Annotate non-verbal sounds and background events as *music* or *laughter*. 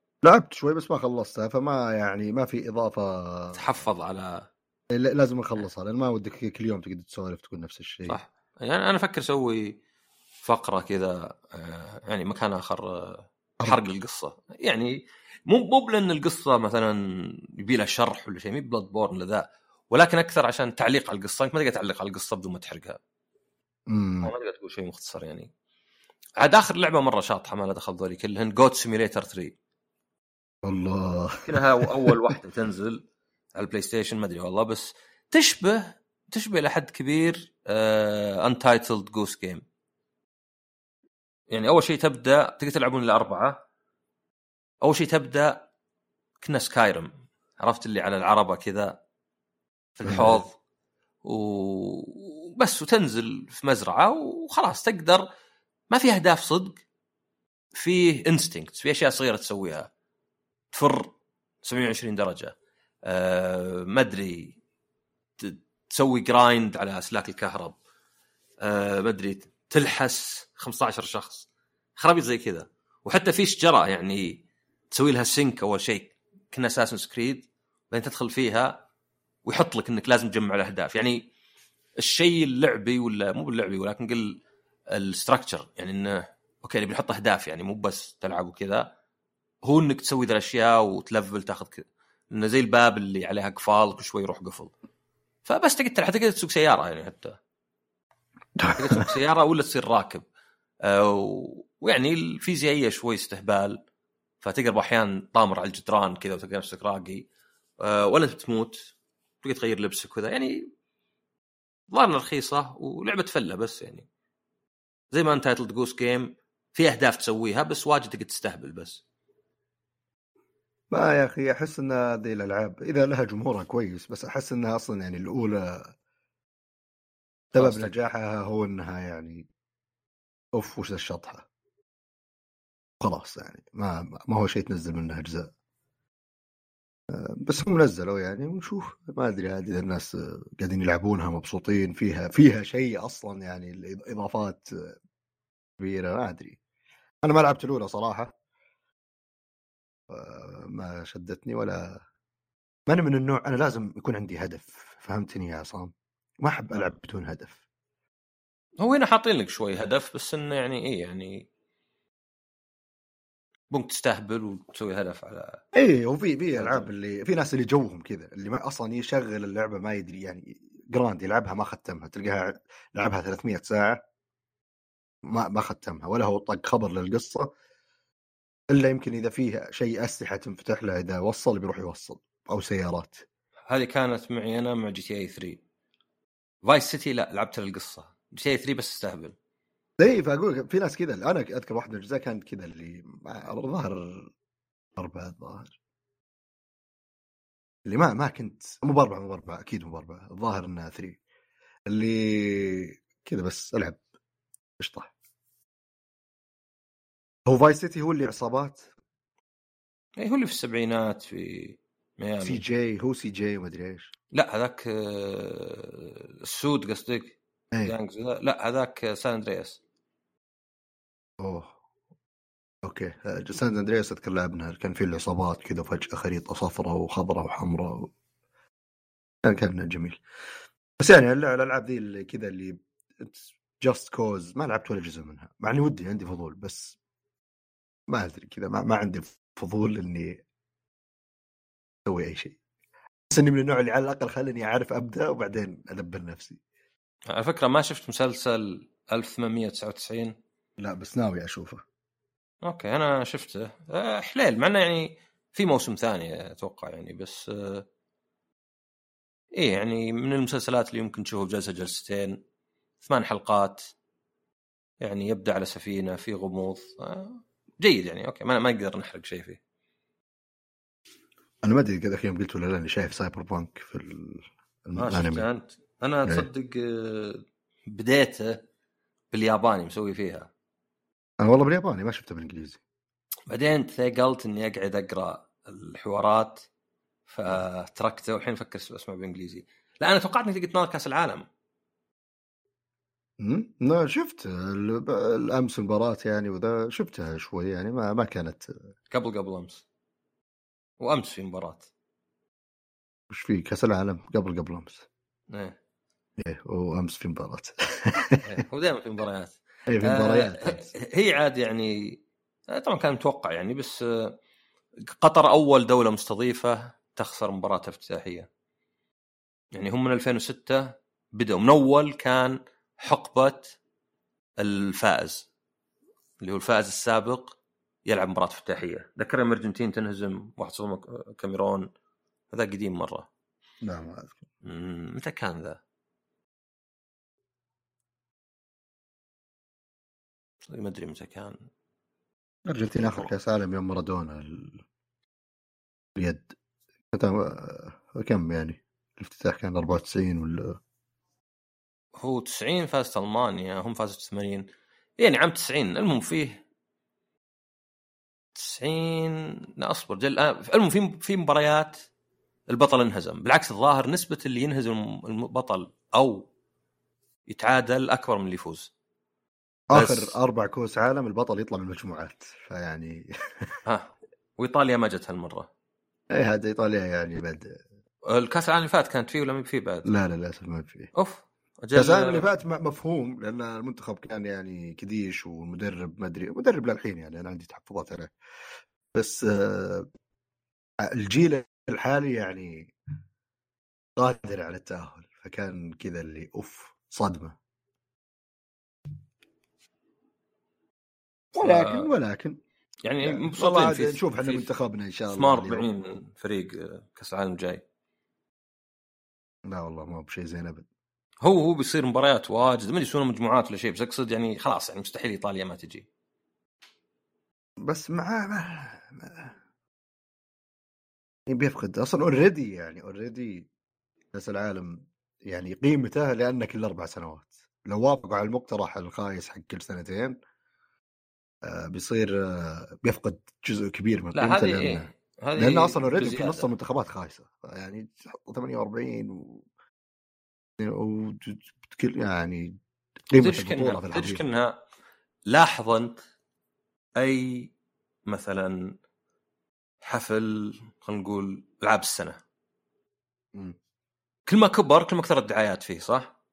لعبت شوي بس ما خلصتها فما يعني ما في إضافة. تحفظ على لا- لازم أخلصها لأن ما ودك كل يوم تقعد تسولف تقول نفس الشيء. صح. يعني أنا أفكر أسوي فقرة كذا آه، يعني مكان آخر آه، حرق القصة. يعني مو مو لأن القصة مثلا يبي لها شرح ولا شيء مي بلاد بورن ولا ذا ولكن أكثر عشان تعليق على القصة. انك ما تقدر تعلق على القصة بدون ما تحرقها. امم ما تقدر تقول شيء مختصر يعني. عاد آخر لعبة مرة شاطحة ما لها دخل ذولي كلهن جود سيميليتر 3 والله *laughs* كانها أول واحدة تنزل على البلاي ستيشن ما أدري والله بس تشبه تشبه إلى حد كبير انتايتلد جوس جيم يعني أول شيء تبدأ تقدر تلعبون الا أربعة. أول شيء تبدأ كنا سكايرم عرفت اللي على العربة كذا في الحوض. و- وبس وتنزل في مزرعة وخلاص تقدر ما في أهداف صدق فيه انستنكت في أشياء صغيرة تسويها. تفر 720 درجة. أه ما أدري تسوي جرايند على أسلاك الكهرب. أه ما أدري تلحس 15 شخص. خرابيط زي كذا. وحتى في شجرة يعني تسوي لها سينك أول شيء. كنا اساسن سكريد بعدين تدخل فيها ويحط لك إنك لازم تجمع الأهداف. يعني الشيء اللعبي ولا مو باللعبي ولكن قل الستراكشر يعني إنه أوكي نبي نحط أهداف يعني مو بس تلعب وكذا. هو إنك تسوي ذا الأشياء وتلفل تاخذ كذا إنه زي الباب اللي عليها قفال كل شوي يروح قفل. فبس تقدر تلعب تقدر تسوق سيارة يعني حتى. تقدر تسوق سيارة ولا تصير راكب. آه، ويعني الفيزيائية شوي استهبال. فتقدر أحيانا طامر على الجدران كذا وتلقى نفسك راقي. آه، ولا انت تموت. تقدر تغير لبسك وكذا. يعني ظاهر رخيصة ولعبة فله بس يعني. زي ما أنت تايتلد جوس جيم في أهداف تسويها بس واجد تقدر تستهبل بس. ما يا أخي أحس إن هذه الألعاب إذا لها جمهورها كويس بس أحس إنها أصلا يعني الأولى سبب. نجاحها هو إنها يعني أوف وش الشطحة؟ خلاص يعني ما ما هو شيء تنزل منها أجزاء. بس هم نزلوا يعني ونشوف. ما أدري عاد إذا الناس قاعدين يلعبونها مبسوطين فيها فيها شيء أصلا يعني الاضافات كبيرة ما أدري. أنا ما لعبت الأولى صراحة. ما شدتني ولا ما أنا من النوع أنا لازم يكون عندي هدف فهمتني يا عصام؟ ما أحب ألعب بدون هدف. هو هنا حاطين لك شوي هدف بس إنه يعني إيه يعني ممكن تستهبل وتسوي هدف على إيه وفي في ألعاب اللي في ناس اللي جوهم كذا اللي ما أصلا يشغل اللعبة ما يدري يعني جراند يلعبها ما ختمها تلقاها لعبها 300 ساعة ما ما ختمها ولا هو طق خبر للقصة. إلا يمكن إذا فيه شيء أسلحة تنفتح له إذا وصل بيروح يوصل أو سيارات. هذه كانت معي أنا مع جي تي اي 3 فايس سيتي لا لعبت القصة جي تي اي 3 بس استهبل. إي فأقول في ناس كذا أنا أذكر واحد من الأجزاء كانت كذا اللي الظاهر اربعه الظاهر اللي ما ما كنت مو باربعه مو باربعه أكيد مو باربعه الظاهر إنها ثري. اللي كذا بس ألعب. قشطه هو فايس سيتي هو اللي عصابات؟ اي هو اللي في السبعينات في ميامي. سي جي هو سي جي وما أدري إيش. لا هذاك آه، السود قصدك؟ إيه. لا هذاك سان أندرياس. أوه. أوكي. سان أندرياس أذكر لعبنا كان في العصابات كذا فجاه خريطة صفراء وخضراء وحمراء و... كان كان جميل. بس يعني الألعاب ذي اللي كذا اللي جاست كوز ما لعبت ولا جزء منها. مع إني ودي عندي فضول بس ما أدري كذا ما, ما عندي فضول إني أسوي أي شيء. بس إني من النوع اللي على الأقل خليني أعرف أبدأ وبعدين أدبر نفسي. على فكرة ما شفت مسلسل 1899 لا بس ناوي أشوفه. أوكي أنا شفته. آه، حليل مع إنه يعني في موسم ثاني أتوقع يعني بس آه، إيه يعني من المسلسلات اللي يمكن تشوفه بجلسة جلستين ثمان حلقات يعني يبدأ على سفينة في غموض آه، جيد يعني أوكي ما ما نقدر نحرق شيء فيه. أنا ما أدري كذا يوم قلت ولا لا إني شايف سايبر بانك في الانمي آه أنت. أنا إيه. تصدق بديته بالياباني مسوي فيها. أنا والله بالياباني ما شفته بالإنجليزي. بعدين ثقلت إني أقعد أقرأ الحوارات فتركته. والحين أفكر اسمع بالإنجليزي. لا أنا توقعت انك تقدر كأس العالم. امم شفت الأمس المباراة يعني وذا شفتها شوي يعني ما ما كانت. قبل قبل أمس. وأمس في مباراة. وش في؟ كأس العالم قبل قبل أمس. إيه. إيه وأمس في مباراة. إيه. هو دائما في مباريات. *laughs* اي في مباريات آه هي عاد يعني آه، طبعا كان متوقع يعني بس آه، قطر أول دولة مستضيفة تخسر مباراة افتتاحية. يعني هم من 2006 بدأوا. من أول كان حقبة الفائز اللي هو الفائز السابق يلعب مباراة افتتاحية. ذكر الأرجنتين تنهزم 1-0 كاميرون. هذا قديم مرة. لا ما أذكر. متى كان ذا؟ ما أدري متى كان. الأرجنتين آخر كأس عالم يوم مارادونا اليد كم يعني؟ الافتتاح كان 94 ولا هو 90 فازت ألمانيا هم فازوا 80 يعني عام 90 المهم فيه 90 لا أصبر جل آه، المهم في في مباريات البطل انهزم. بالعكس الظاهر نسبة اللي ينهزم البطل أو يتعادل أكبر من اللي يفوز. آخر أربع كوس عالم البطل يطلع من المجموعات فيعني *laughs* ها وإيطاليا ما جت هالمره اي هذا إيطاليا يعني بعد. الكأس العالم اللي فات كانت فيه ولا ما فيه بعد؟ لا لا للأسف ما فيه أوف. كاس العالم اللي فات مفهوم لأن المنتخب كان يعني كديش والمدرب ما أدري مدرب للحين يعني أنا عندي تحفظات عليه. بس آه الجيل الحالي يعني قادر على التأهل فكان كذا اللي أوف صدمة. ولكن ولكن يعني والله نشوف إحنا منتخبنا إن شاء الله 48 فريق كأس العالم جاي لا والله ما هو بشيء زين أبد. هو هو بيصير مباريات واجد ما أدري يسوون مجموعات ولا شيء بس أقصد يعني خلاص يعني مستحيل إيطاليا ما تجي بس مع ما... ما... بيفقد أصلا اوريدي يعني اوريدي كأس العالم يعني قيمته لأنه كل أربع سنوات لو وافقوا على المقترح الخايس حق كل سنتين آه، بيصير آه، بيفقد جزء كبير من لا هذه إيه؟ هذه لأن أصلا اوريدي في. نص المنتخبات خايسة يعني تحط 48 و و كل- يعني قيمة البطولة في الحقيقة كأنها لاحظ انت أي مثلا حفل خلينا نقول ألعاب السنة. كل ما كبر كل ما كثرت الدعايات فيه صح؟